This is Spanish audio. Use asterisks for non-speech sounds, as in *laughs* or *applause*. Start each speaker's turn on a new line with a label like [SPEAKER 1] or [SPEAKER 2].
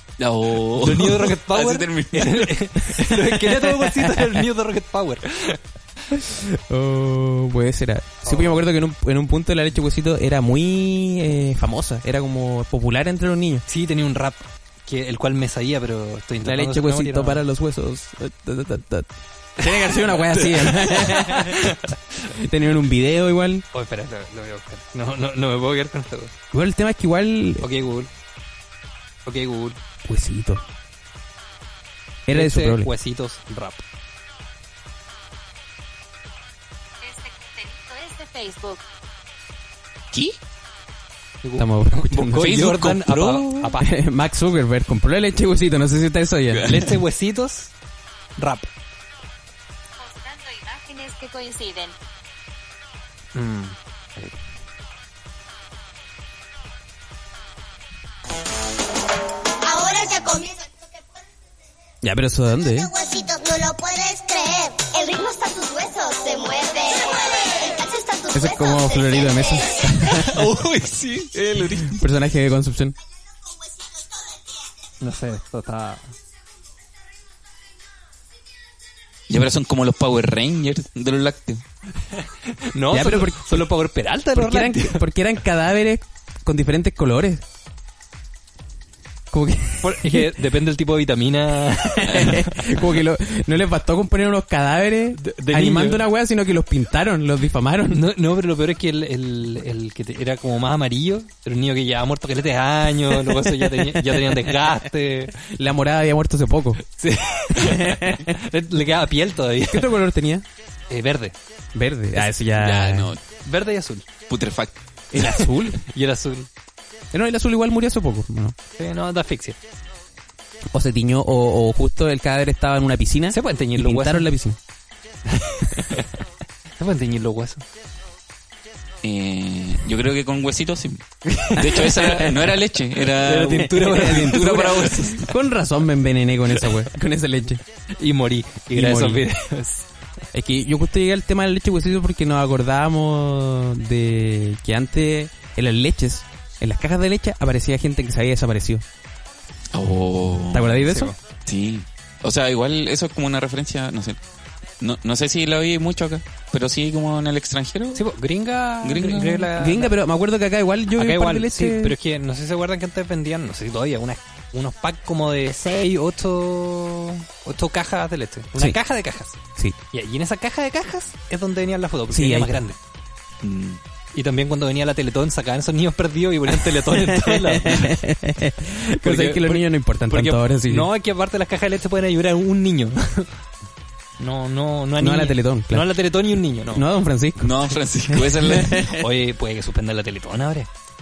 [SPEAKER 1] Oh.
[SPEAKER 2] Los niños de Rocket Power.
[SPEAKER 1] Así terminé.
[SPEAKER 2] los esqueletos de huesitos eran niños de Rocket Power.
[SPEAKER 3] Oh, puede ser. Sí, porque yo me acuerdo que en un, en un punto la leche huesito era muy eh, famosa. Era como popular entre los niños.
[SPEAKER 2] Sí, tenía un rap, que, el cual me sabía, pero estoy
[SPEAKER 3] La
[SPEAKER 2] intentando...
[SPEAKER 3] leche huesito para los huesos. Tiene que haber sido una wea así. *laughs* ¿no? Tenían un video igual.
[SPEAKER 2] Oh, espera, lo, lo voy a buscar. No, no, no me puedo quedar con esto.
[SPEAKER 3] Igual el tema es que igual...
[SPEAKER 2] Ok, Google. Ok, Google.
[SPEAKER 3] Huesito. Era de su
[SPEAKER 2] Leche,
[SPEAKER 3] problema.
[SPEAKER 2] Huesitos rap.
[SPEAKER 4] Este contenido es de Facebook.
[SPEAKER 1] ¿Qué?
[SPEAKER 3] Estamos escuchando.
[SPEAKER 2] Buscó
[SPEAKER 1] Facebook
[SPEAKER 2] Jordan
[SPEAKER 3] *laughs*
[SPEAKER 1] compró-
[SPEAKER 2] apa- apa.
[SPEAKER 3] Max Zuckerberg compró la leche huesito, no sé si está eso ya. *laughs*
[SPEAKER 2] Leche huesitos rap.
[SPEAKER 4] Mostrando imágenes que coinciden.
[SPEAKER 5] Ahora ya comienza.
[SPEAKER 3] Ya, pero eso de dónde, eh?
[SPEAKER 5] Los huesitos no lo puedes creer. El ritmo está en tus huesos, se mueve. El calcio está en tus
[SPEAKER 3] Eso
[SPEAKER 5] huesos.
[SPEAKER 3] es como
[SPEAKER 5] se
[SPEAKER 3] Florido de
[SPEAKER 5] siente.
[SPEAKER 3] Mesa.
[SPEAKER 1] *laughs* Uy, sí, el origen.
[SPEAKER 3] Personaje de Concepción.
[SPEAKER 2] No sé, esto está...
[SPEAKER 1] Y ahora son como los Power Rangers de los lácteos.
[SPEAKER 2] No,
[SPEAKER 3] Ya,
[SPEAKER 2] son,
[SPEAKER 3] pero
[SPEAKER 2] los-
[SPEAKER 3] por-
[SPEAKER 2] son los Power Peralta, los
[SPEAKER 3] Porque eran,
[SPEAKER 2] Rap.
[SPEAKER 3] *laughs* porque eran cadáveres con diferentes colores. Como que, *laughs*
[SPEAKER 2] Por- *laughs* es que depende del tipo de vitamina.
[SPEAKER 3] como que lo- no les bastó con poner unos cadáveres
[SPEAKER 2] De- de
[SPEAKER 3] animando
[SPEAKER 2] niño.
[SPEAKER 3] una wea, sino que los pintaron, los difamaron.
[SPEAKER 2] No, no, pero lo peor es que el, el- el que te- era como más amarillo era un niño que llevaba muerto caleta de años, los huesos ya, tenía- ya tenían desgaste.
[SPEAKER 3] *laughs* La morada había muerto hace poco.
[SPEAKER 2] Sí. le, le quedaba piel todavía.
[SPEAKER 3] ¿Qué otro color tenía?
[SPEAKER 2] Eh, verde.
[SPEAKER 3] Verde. Ah, eso ya.
[SPEAKER 1] Ya, no,
[SPEAKER 2] Verde y azul.
[SPEAKER 1] putrefacto.
[SPEAKER 3] El azul.
[SPEAKER 2] *laughs* Y el azul.
[SPEAKER 3] Eh, No, el azul igual murió hace poco. ¿no?
[SPEAKER 2] Sí, no, da asfixia.
[SPEAKER 3] O se tiñó, o, o justo el cadáver estaba en una piscina.
[SPEAKER 2] Se pueden
[SPEAKER 3] y
[SPEAKER 2] teñir los huesos.
[SPEAKER 3] pintaron la piscina.
[SPEAKER 2] Se pueden teñir los huesos.
[SPEAKER 1] Eh, yo creo que con huesitos sí. De hecho, esa era- no era leche, *laughs* era,
[SPEAKER 2] Era tintura para-
[SPEAKER 3] *laughs*
[SPEAKER 1] era tintura para huesos.
[SPEAKER 3] Con razón me envenené con esa wea, con esa leche.
[SPEAKER 2] Y morí. Y,
[SPEAKER 3] Y
[SPEAKER 2] gracias a esos
[SPEAKER 3] morí.
[SPEAKER 2] videos.
[SPEAKER 3] Es que yo justo llegué al tema de la leche huesito porque nos acordábamos de que antes en las leches, en las cajas de leche, aparecía gente que se había desaparecido.
[SPEAKER 1] Oh,
[SPEAKER 3] ¿Te acordáis de eso?
[SPEAKER 1] sí. O sea, igual eso es como una referencia, no sé. No, no sé si la oí mucho acá, pero sí como en el extranjero.
[SPEAKER 2] Sí, po, gringa.
[SPEAKER 1] Gringa.
[SPEAKER 2] la-
[SPEAKER 3] Gringa, pero me acuerdo que acá igual yo vi
[SPEAKER 2] Ah, Acá
[SPEAKER 3] un par de
[SPEAKER 2] igual,
[SPEAKER 3] leche.
[SPEAKER 2] sí, pero es que no sé si se acuerdan que antes vendían, no sé si todavía, unas- unos packs como de 6, 8, 8 cajas de leche. Una
[SPEAKER 3] Sí.
[SPEAKER 2] caja de cajas.
[SPEAKER 3] Sí.
[SPEAKER 2] Y y en esa caja de cajas es donde venían las fotos, porque
[SPEAKER 3] Sí,
[SPEAKER 2] venía
[SPEAKER 3] ahí
[SPEAKER 2] más
[SPEAKER 3] está.
[SPEAKER 2] grande.
[SPEAKER 1] Mm.
[SPEAKER 2] Y también cuando venía la Teletón sacaban esos niños perdidos y ponían Teletón en
[SPEAKER 3] *laughs*
[SPEAKER 2] todos lados.
[SPEAKER 3] Pero sabéis que los
[SPEAKER 2] por-
[SPEAKER 3] niños no importan
[SPEAKER 2] Porque
[SPEAKER 3] tanto ahora, sí.
[SPEAKER 2] No, es que aparte las cajas de leche pueden ayudar a un niño. *laughs* No, no, no a,
[SPEAKER 3] No a la
[SPEAKER 2] niños.
[SPEAKER 3] Teletón, claro.
[SPEAKER 2] No a la Teletón y un niño, no.
[SPEAKER 3] No, don Francisco.
[SPEAKER 1] No, Francisco, esa
[SPEAKER 3] *laughs*
[SPEAKER 1] es la... *laughs*
[SPEAKER 2] Oye, puede que suspendan la Teletón ahora.